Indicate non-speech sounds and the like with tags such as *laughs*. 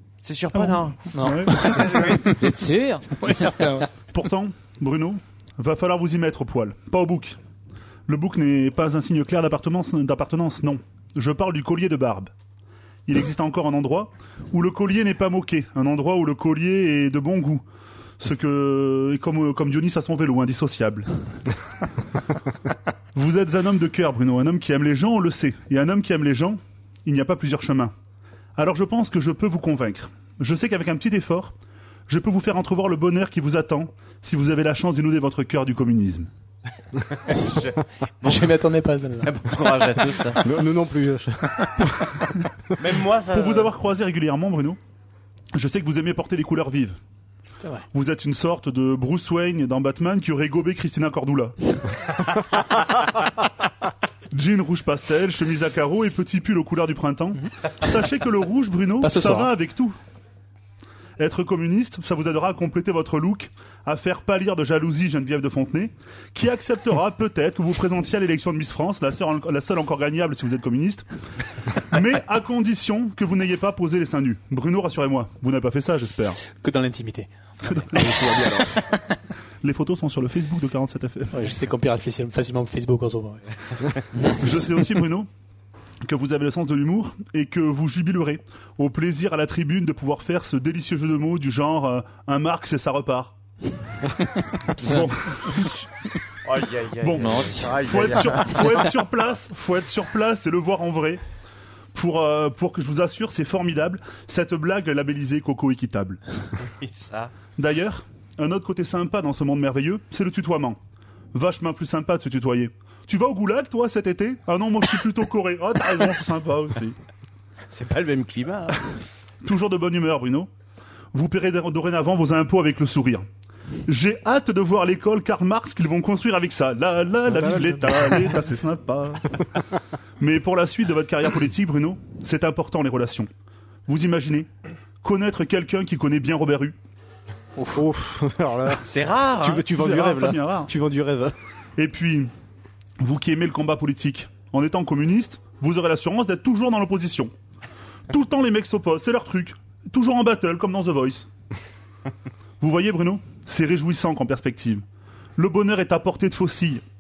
C'est surprenant. Non. Ouais. Vous *laughs* êtes sûr Oui, certain. ouais. Pourtant, Bruno, va falloir vous y mettre au poil, pas au bouc. Le bouc n'est pas un signe clair d'appartenance, d'appartenance, non. Je parle du collier de barbe. Il existe encore un endroit où le collier n'est pas moqué, un endroit où le collier est de bon goût. Ce que, comme, comme Dionys à son vélo, indissociable. *laughs* Vous êtes un homme de cœur, Bruno, un homme qui aime les gens, on le sait. Et un homme qui aime les gens, il n'y a pas plusieurs chemins. Alors je pense que je peux vous convaincre. Je sais qu'avec un petit effort, je peux vous faire entrevoir le bonheur qui vous attend si vous avez la chance d'inonder votre cœur du communisme. *laughs* Je m'y attendais pas, celle-là. Bon courage à tous. hein. Nous, nous non plus. *laughs* Même moi, ça. Pour vous avoir croisé régulièrement, Bruno, je sais que vous aimez porter des couleurs vives. C'est vrai. Vous êtes une sorte de Bruce Wayne dans Batman qui aurait gobé Christina Cordula. *laughs* Jean rouge pastel, chemise à carreaux et petit pull aux couleurs du printemps. Sachez que le rouge, Bruno, ça soir, va avec tout. Être communiste, ça vous aidera à compléter votre look, à faire pâlir de jalousie Geneviève de Fontenay, qui acceptera *laughs* peut-être que vous présentiez à l'élection de Miss France, la seule, la seule encore gagnable si vous êtes communiste, *laughs* mais à condition que vous n'ayez pas posé les seins nus. Bruno, rassurez-moi, vous n'avez pas fait ça, j'espère. Que dans l'intimité. *laughs* Les photos sont sur le Facebook de 47FM. Ouais, je sais qu'on pirate faci- facilement Facebook en ce moment. *laughs* Je sais aussi, Bruno, que vous avez le sens de l'humour et que vous jubilerez au plaisir à la tribune de pouvoir faire ce délicieux jeu de mots du genre euh, un Marx et ça repart. *laughs* bon, Aïe, aïe, aïe. bon. Faut être, sur, faut être sur place, faut être sur place et le voir en vrai. Pour, euh, pour que je vous assure, c'est formidable. Cette blague labellisée Coco équitable. D'ailleurs, un autre côté sympa dans ce monde merveilleux, c'est le tutoiement. Vachement plus sympa de se tutoyer. Tu vas au goulag, toi, cet été? Ah non, moi je suis plutôt coré. Ah, t'as raison, c'est sympa aussi. C'est pas le même climat. hein. *laughs* Toujours de bonne humeur, Bruno. Vous paierez dor- dorénavant vos impôts avec le sourire. J'ai hâte de voir l'école Karl Marx qu'ils vont construire avec ça. Là, là, la vive l'État, l'État, c'est sympa. Mais pour la suite de votre carrière politique, Bruno, c'est important les relations. Vous imaginez? Connaître quelqu'un qui connaît bien Robert Hue? Ouf, ouf. *laughs* Alors là, C'est rare. tu, hein. vends du rare, rêve là. rare. Tu vends du rêve. Et puis, vous qui aimez le combat politique, en étant communiste, vous aurez l'assurance d'être toujours dans l'opposition. Tout le temps, les mecs s'opposent, c'est leur truc. Toujours en battle, comme dans The Voice. Vous voyez, Bruno C'est réjouissant qu'en perspective. Le bonheur est à portée de faucille.